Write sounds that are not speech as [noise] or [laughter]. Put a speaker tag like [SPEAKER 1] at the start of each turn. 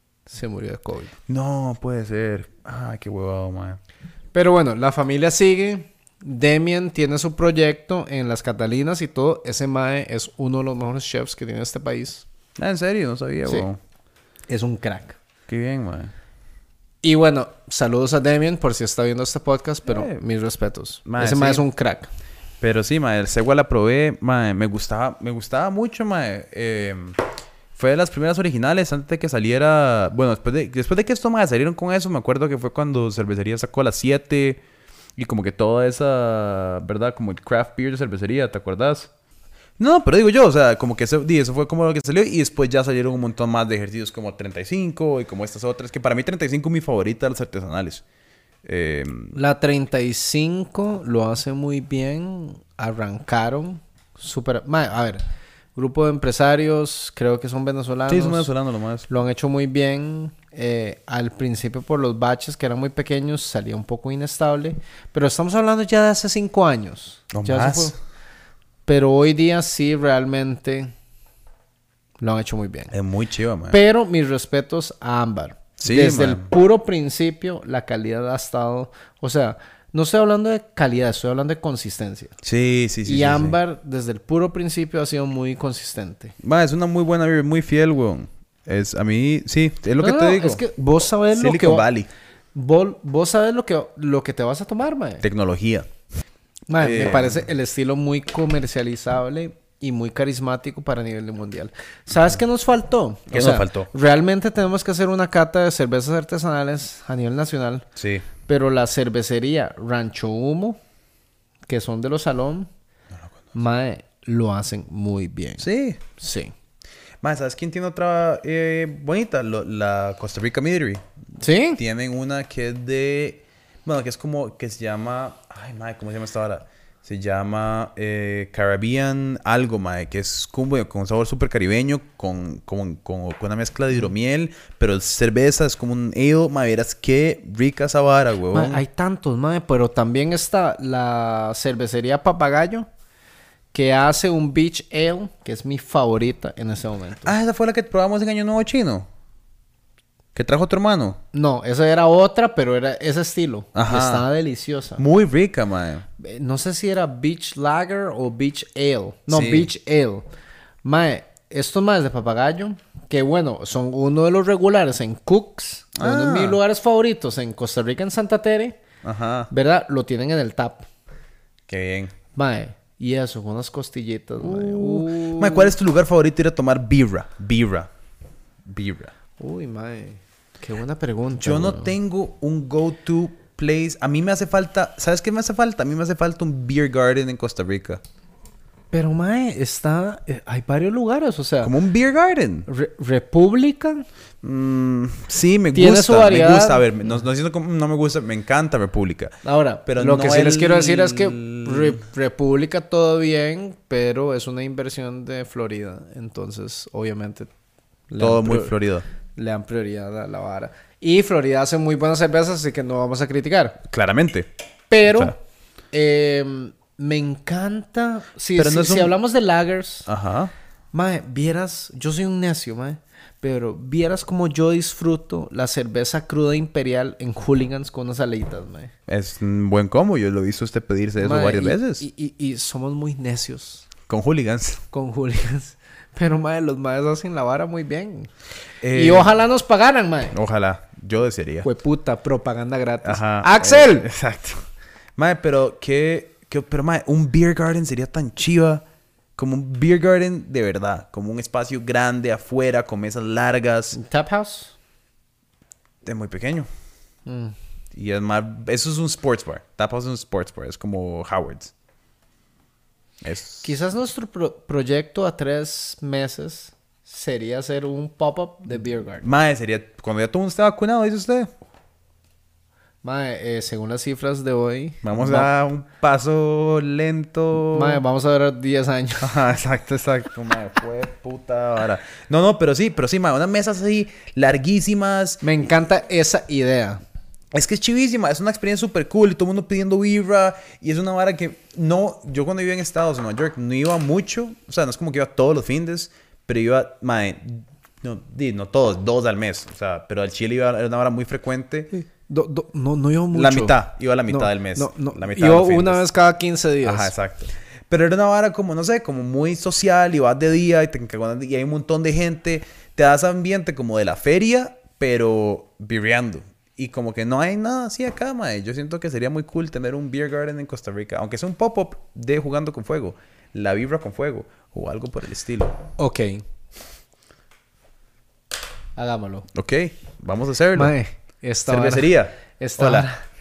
[SPEAKER 1] se murió de COVID.
[SPEAKER 2] No, puede ser. Ay, qué huevado, ma.
[SPEAKER 1] Pero bueno, la familia sigue. Demian tiene su proyecto en las Catalinas y todo. Ese Mae es uno de los mejores chefs que tiene este país.
[SPEAKER 2] Ah, en serio, no sabía,
[SPEAKER 1] Sí.
[SPEAKER 2] huevón.
[SPEAKER 1] Es un crack.
[SPEAKER 2] Qué bien, ma.
[SPEAKER 1] Y bueno, saludos a Demian por si está viendo este podcast, pero
[SPEAKER 2] Eh.
[SPEAKER 1] mis respetos.
[SPEAKER 2] Mae,
[SPEAKER 1] Ese Mae
[SPEAKER 2] sí.
[SPEAKER 1] es un crack.
[SPEAKER 2] Pero sí, ma, el Segua la probé, ma. Me gustaba, me gustaba mucho, ma. Eh, fue de las primeras originales antes de que saliera. Bueno, después de, después de que esto, ma, salieron con eso, me acuerdo que fue cuando Cervecería sacó las 7 y como que toda esa, ¿verdad? Como el craft beer de cervecería, ¿te acuerdas? No, pero digo yo, o sea, como que eso, di, eso fue como lo que salió y después ya salieron un montón más de ejercicios como 35 y como estas otras, que para mí 35 es mi favorita de las artesanales. Eh,
[SPEAKER 1] La 35 lo hace muy bien. Arrancaron. Super... mae, a ver, grupo de empresarios, creo que son venezolanos.
[SPEAKER 2] sí, es venezolano lo más.
[SPEAKER 1] Lo han hecho muy bien. Eh, al principio por los baches que eran muy pequeños salía un poco inestable. Pero estamos hablando ya de hace cinco años.
[SPEAKER 2] No
[SPEAKER 1] Ya se
[SPEAKER 2] más.
[SPEAKER 1] fue. Pero hoy día sí realmente lo han hecho muy bien.
[SPEAKER 2] Es muy chiva, man.
[SPEAKER 1] Pero mis respetos a Ámbar.
[SPEAKER 2] Sí,
[SPEAKER 1] Desde el
[SPEAKER 2] man.
[SPEAKER 1] puro principio, la calidad ha estado. O sea, no estoy hablando de calidad, estoy hablando de consistencia.
[SPEAKER 2] Sí, sí, sí. sí,
[SPEAKER 1] y
[SPEAKER 2] sí.
[SPEAKER 1] Ámbar, desde el puro principio, ha sido muy consistente.
[SPEAKER 2] Ma, es una muy buena beer, muy fiel, weón. Es, a mí, sí, es lo
[SPEAKER 1] No,
[SPEAKER 2] que
[SPEAKER 1] no,
[SPEAKER 2] te
[SPEAKER 1] no,
[SPEAKER 2] digo.
[SPEAKER 1] Es que vos sabés lo que.
[SPEAKER 2] Silicon
[SPEAKER 1] va-
[SPEAKER 2] Valley.
[SPEAKER 1] Vol- vos sabés lo que, lo que te vas a tomar, mae.
[SPEAKER 2] Tecnología.
[SPEAKER 1] Mae,
[SPEAKER 2] Eh.
[SPEAKER 1] Me parece el estilo muy comercializable y muy carismático para nivel mundial. ¿Sabes qué nos faltó?
[SPEAKER 2] ¿Qué nos faltó?
[SPEAKER 1] Realmente tenemos que hacer una cata de cervezas artesanales a nivel nacional.
[SPEAKER 2] Sí.
[SPEAKER 1] Pero la cervecería Rancho Humo, que son de los Salón, mae, lo hacen muy bien.
[SPEAKER 2] Sí.
[SPEAKER 1] Sí.
[SPEAKER 2] Ma, ¿sabes quién tiene otra eh, bonita? Lo- la Costa Rica Midry.
[SPEAKER 1] ¿Sí?
[SPEAKER 2] Tienen una que es de. Bueno, que es como. Que se llama. Ay, ma, ¿cómo se llama esta vara? Se llama eh, Caribbean algo, ma, que es como con un sabor súper caribeño, con, con, con, con una mezcla de hidromiel, pero es cerveza, es como un ale, ma, verás qué rica esa vara,
[SPEAKER 1] Mae,
[SPEAKER 2] huevón.
[SPEAKER 1] hay tantos, mae, pero también está la cervecería Papagayo que hace un Beach Ale, que es mi favorita en ese momento.
[SPEAKER 2] Ah, esa fue la que probamos en Año Nuevo Chino. Que trajo tu hermano.
[SPEAKER 1] No, esa era otra, pero era ese estilo.
[SPEAKER 2] Ajá.
[SPEAKER 1] Estaba deliciosa.
[SPEAKER 2] Muy rica, mae.
[SPEAKER 1] Eh, No sé si era Beach Lager o Beach Ale. No,
[SPEAKER 2] Sí.
[SPEAKER 1] Beach Ale. Mae, estos maes de papagayo que bueno, son uno de los regulares en Cooks, uno de mis
[SPEAKER 2] Ah.
[SPEAKER 1] lugares favoritos en Costa Rica, en Santa Tere,
[SPEAKER 2] Ajá.
[SPEAKER 1] ¿verdad? Lo tienen en el tap.
[SPEAKER 2] Qué bien.
[SPEAKER 1] Mae, y eso, con unas costillitas, mae. Uh.
[SPEAKER 2] Mae, ¿cuál es tu lugar favorito ir a tomar birra? Birra. Birra.
[SPEAKER 1] Uy, mae. Qué buena pregunta.
[SPEAKER 2] Yo no
[SPEAKER 1] weón.
[SPEAKER 2] tengo un go-to place. A mí me hace falta. ¿Sabes qué me hace falta? A mí me hace falta un beer garden en Costa Rica.
[SPEAKER 1] Pero, mae, está... eh, hay varios lugares, o sea...
[SPEAKER 2] ¿Como un beer garden?
[SPEAKER 1] Re- República.
[SPEAKER 2] Mm, sí, me
[SPEAKER 1] Tiene
[SPEAKER 2] gusta.
[SPEAKER 1] su variedad.
[SPEAKER 2] Me gusta. A ver, no, no, siento como- no me gusta. Me encanta República.
[SPEAKER 1] Ahora,
[SPEAKER 2] Pero
[SPEAKER 1] lo
[SPEAKER 2] no
[SPEAKER 1] que sí les
[SPEAKER 2] el-
[SPEAKER 1] quiero decir es que Re- República todo bien, pero es una inversión de Florida. Entonces, obviamente... le
[SPEAKER 2] Todo
[SPEAKER 1] han
[SPEAKER 2] muy
[SPEAKER 1] prior-
[SPEAKER 2] florido.
[SPEAKER 1] Le dan prioridad a la vara. Y Florida hace muy buenas cervezas, así que no vamos a criticar.
[SPEAKER 2] Claramente.
[SPEAKER 1] Pero
[SPEAKER 2] O sea.
[SPEAKER 1] eh, me encanta. Si,
[SPEAKER 2] Pero no
[SPEAKER 1] si-
[SPEAKER 2] es
[SPEAKER 1] si
[SPEAKER 2] un-
[SPEAKER 1] hablamos de lagers,
[SPEAKER 2] Ajá.
[SPEAKER 1] Ah. mae, vieras, yo soy un necio, mae. Pero vieras como yo disfruto la cerveza cruda imperial en hooligans con unas alitas, mae.
[SPEAKER 2] Es un buen combo. Yo lo he visto a usted pedirse eso
[SPEAKER 1] Mae,
[SPEAKER 2] varias
[SPEAKER 1] y-
[SPEAKER 2] veces.
[SPEAKER 1] Y, y- y somos muy necios
[SPEAKER 2] Con hooligans.
[SPEAKER 1] con hooligans. [laughs] Pero, mae, los maes hacen la vara muy bien.
[SPEAKER 2] Eh,
[SPEAKER 1] Y ojalá nos pagaran, mae.
[SPEAKER 2] Ojalá. Yo desearía.
[SPEAKER 1] Hueputa, propaganda gratis.
[SPEAKER 2] Ajá.
[SPEAKER 1] ¡Axel!
[SPEAKER 2] Eh, exacto. Mae, pero qué, qué- Pero, mae, un beer garden sería tan chiva. Como un beer garden de verdad. Como un espacio grande afuera, con mesas largas.
[SPEAKER 1] Tap House.
[SPEAKER 2] Es muy pequeño.
[SPEAKER 1] Mm.
[SPEAKER 2] Y es más. Eso es un sports bar. Tapas es un sports bar. Es como Howard's. Es.
[SPEAKER 1] Quizás nuestro pro- proyecto a tres meses sería hacer un pop-up de Beer Garden.
[SPEAKER 2] Mae, sería. Cuando ya todo el mundo esté vacunado, dice usted.
[SPEAKER 1] Mae, eh, según las cifras de hoy,
[SPEAKER 2] Vamos
[SPEAKER 1] va-
[SPEAKER 2] a un paso lento.
[SPEAKER 1] mae, vamos a ver 10 años.
[SPEAKER 2] Ajá, exacto, exacto, madre, fue puta vara. No, no, pero sí, pero sí, madre, unas mesas así larguísimas.
[SPEAKER 1] Me encanta esa idea.
[SPEAKER 2] Es que es chivísima, es una experiencia súper cool y todo el mundo pidiendo birra y es una vara que no, yo cuando vivía en Estados Unidos, en Nueva York, no iba mucho, o sea, no es como que iba todos los fines, pero iba, madre, no, di, no todos, dos al mes, o sea, pero al Chile iba, era una vara muy frecuente.
[SPEAKER 1] Do- do- no, no iba mucho.
[SPEAKER 2] La mitad, iba a la mitad
[SPEAKER 1] No,
[SPEAKER 2] del mes.
[SPEAKER 1] No, no.
[SPEAKER 2] la mitad de
[SPEAKER 1] iba
[SPEAKER 2] los fines.
[SPEAKER 1] una vez cada 15 días.
[SPEAKER 2] Ajá, exacto. Pero era una vara como, no sé, como muy social y vas de día y, te encagonas de- y hay un montón de gente. Te das ambiente como de la feria, pero birreando. Y como que no hay nada así acá, mae. Yo siento que sería muy cool tener un beer garden en Costa Rica. Aunque sea un pop-up de jugando con fuego. La vibra con fuego. O algo por el estilo.
[SPEAKER 1] Ok. Hagámoslo.
[SPEAKER 2] Ok, vamos a hacerlo.
[SPEAKER 1] Mae, esta vara-
[SPEAKER 2] Cervecería.
[SPEAKER 1] Esta
[SPEAKER 2] Hola.
[SPEAKER 1] vara,